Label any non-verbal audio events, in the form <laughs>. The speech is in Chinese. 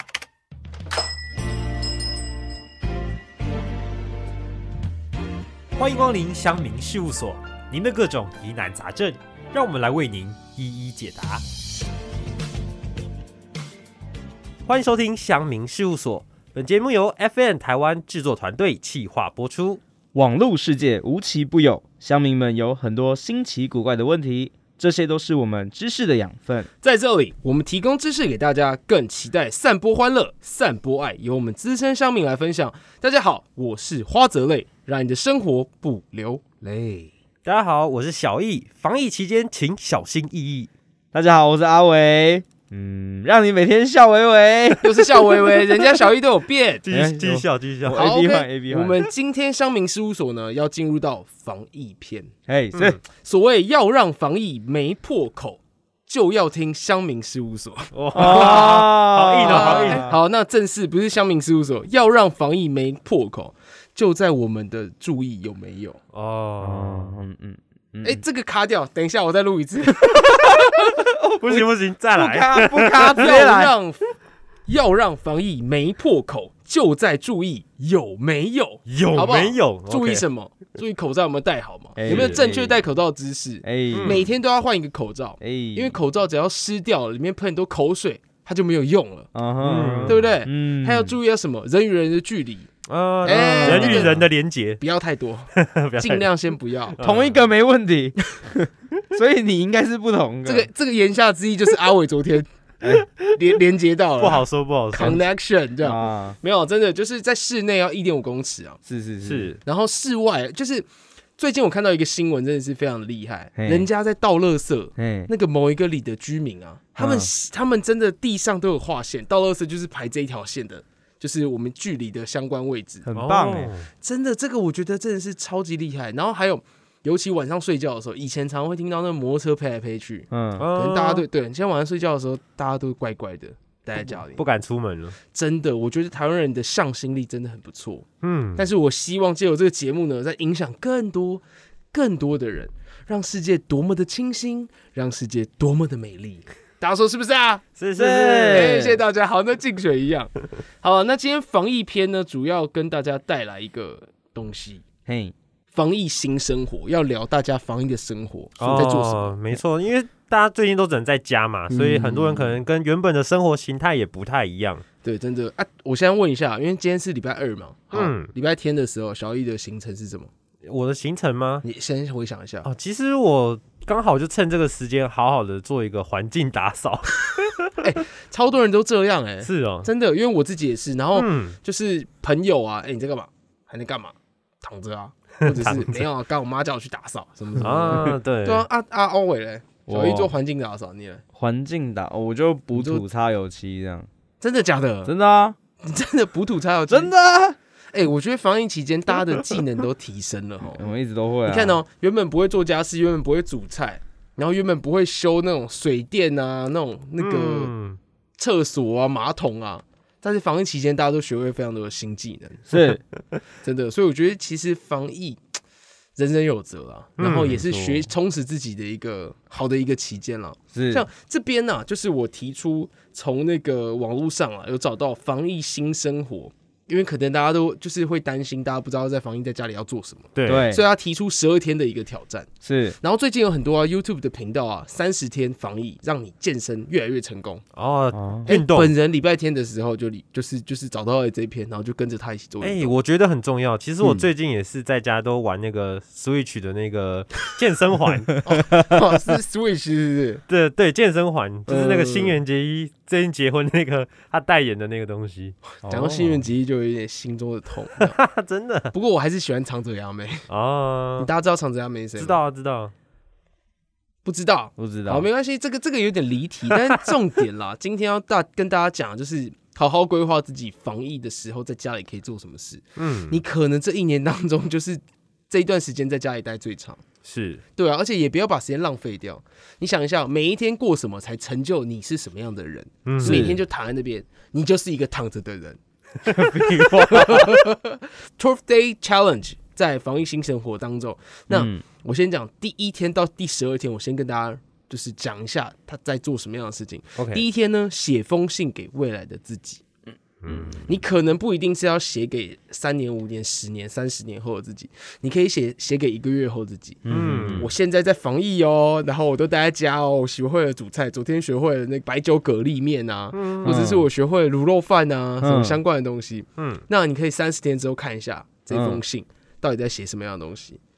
欢迎光临乡民事务所，您的各种疑难杂症，让我们来为您一一解答。欢迎收听乡民事务所，本节目由 FN 台湾制作团队企划播出。网络世界无奇不有，乡民们有很多新奇古怪的问题，这些都是我们知识的养分。在这里，我们提供知识给大家，更期待散播欢乐、散播爱，由我们资深乡民来分享。大家好，我是花泽类，让你的生活不流泪。大家好，我是小易，防疫期间请小心翼翼。大家好，我是阿伟，嗯，让你每天笑微微。又是笑微微，人家小一都有变。继哎续继续笑，继续我笑。好 AB OK 换 AB 我换，们今天乡民事务所呢，要进入到防疫篇。哎，是所谓要让防疫没破口，就要听乡民事务所。哇，啊好硬哦 <laughs> 好硬哎好，那正式不是乡民事务所，要让防疫没破口，就在我们的注意有没有？哦，嗯嗯嗯，哎、这个卡掉，等一下我再录 <laughs> 一次。不行不行，再不来。卡不卡，直接要来。让要让防疫没破口，就在注意有没有。有好不好没有？注意 OK 什么？注意口罩有没有戴好嘛？哎有没有正确戴口罩的姿势？哎每天都要换一个口罩，哎，嗯因因为口罩只要湿掉了，里面喷很多口水，它就没有用了，嗯哼，对不对？嗯还要注意到什么？人与人的距离啊，哎人与那个人的连结， <laughs> 不要 <laughs> 太多，不要太尽量先不要。同一个没问 <laughs> 题，所以你应该是不同的。这个这个言下之意就是阿伟 <laughs> 昨天哎连连接到了不好说不好说。 connection 这样。啊，没有，真的就是在室内要一点五公尺啊，是是是，是然后室外就是最近我看到一个新闻，真的是非常厉害，嘿人家在倒垃圾，哎，那个某一个里的居民啊，他们、嗯他们真的地上都有划线，倒垃圾就是排这一条线的，就是我们距离的相关位置，很棒哎，哦真的这个我觉得真的是超级厉害。然后还有，尤其晚上睡觉的时候，以前常会听到那摩托车飞来飞去，嗯，哦可能大家对对，现在晚上睡觉的时候，大家都怪怪的待在家里不，敢出门了。真的，我觉得台湾人的向心力真的很不错。嗯，但是我希望借由这个节目呢，在影响更多、更多的人，让世界多么的清新，让世界多么的美丽。大家说是不是啊？是是哎、对谢谢大家。好，那竞选一样。好，那今天防疫篇呢，主要跟大家带来一个东西嘿， ——防疫新生活，要聊大家防疫的生活在做什么。嗯哦？没错，因为大家最近都只能在家嘛，所以很多人可能跟原本的生活形态也不太一样。对，真的啊，我现在问一下，因为今天是礼拜二嘛，嗯嗯，礼拜天的时候，小易的行程是什么？我的行程吗？你先回想一下。哦，其实我刚好就趁这个时间，好好的做一个环境打 <laughs> 扫。超多人都这样哎、是哦，真的，因为我自己也是。然后嗯，就是朋友啊，哎、你在干嘛？还能干嘛？躺着啊，或者是躺着没有啊？刚我妈叫我去打扫，什么什么的。啊，对，对啊，啊啊，欧伟嘞，小我易做环境打扫，你嘞？环境打，我就补土擦油漆这样，真的假的？真的啊，你真的补土才有真？的啊，哎、我觉得防疫期间大家的技能都提升了 <laughs> 哦我。们一直都会啊。你看，哦，原本不会做家事，原本不会煮菜，然后原本不会修那种水电啊，那种那个嗯厕所啊、马桶啊，但是防疫期间大家都学会非常多的新技能。是 <laughs> 真的，所以我觉得其实防疫人人有责啦，然后也是嗯没学错充实自己的一个好的一个期间啦。是，像这边呢、就是我提出从那个网络上啊有找到防疫新生活，因为可能大家都就是会担心，大家不知道在防疫在家里要做什么，对对，所以他提出十二天的一个挑战。 <laughs> 是然后最近有很多啊 YouTube 的频道啊，三十天防疫让你健身越来越成功。哦，哦，哎运动本人礼拜天的时候就里就是就是找到了这一篇，然后就跟着他一起做运哎、动。我觉得很重要。其实我嗯最近也是在家都玩那个 Switch 的那个健身环，哎哇 <laughs> 是 Switch 是不是？对对，健身环就是那个呃新垣结衣最近结婚那个他代言的那个东 <laughs> 西，讲到新垣哦结衣，就有一点心中的痛。啊、真的不过我还是喜欢长泽雅美。 <laughs> 哦，大家知道长泽雅美是谁？知？道啊知道啊，不知道？不知好，道，没关系，这个这个有点离题，但是重点啦，今天要大跟大家讲，就是好好规划自己防疫的时候，在家里可以做什么事。嗯，你可能这一年当中，就是这一段时间在家里待最长。是对啊，而且也不要把时间浪费掉。你想一下，每一天过什么才成就你是什么样的人？嗯 <laughs> 每 <laughs> 天就躺在那边，你就是一个躺着的人。Twelve Day Challenge 在防疫新生活当中，那嗯我先讲第一天到第十二天，我先跟大家就是讲一下他在做什么样的事情。 OK，第一天呢，写封信给未来的自己。嗯，你可能不一定是要写给三年、五年、十年、三十年后的自己，你可以写写给一个月后的自己。嗯，我现在在防疫哦，然后我都待在家哦，我学会了煮菜，昨天学会了那白酒蛤蜊面啊，或者是我学会了卤肉饭啊，什么嗯相关的东西。嗯嗯，那你可以三十天之后看一下这封信到底在写什么样的东西。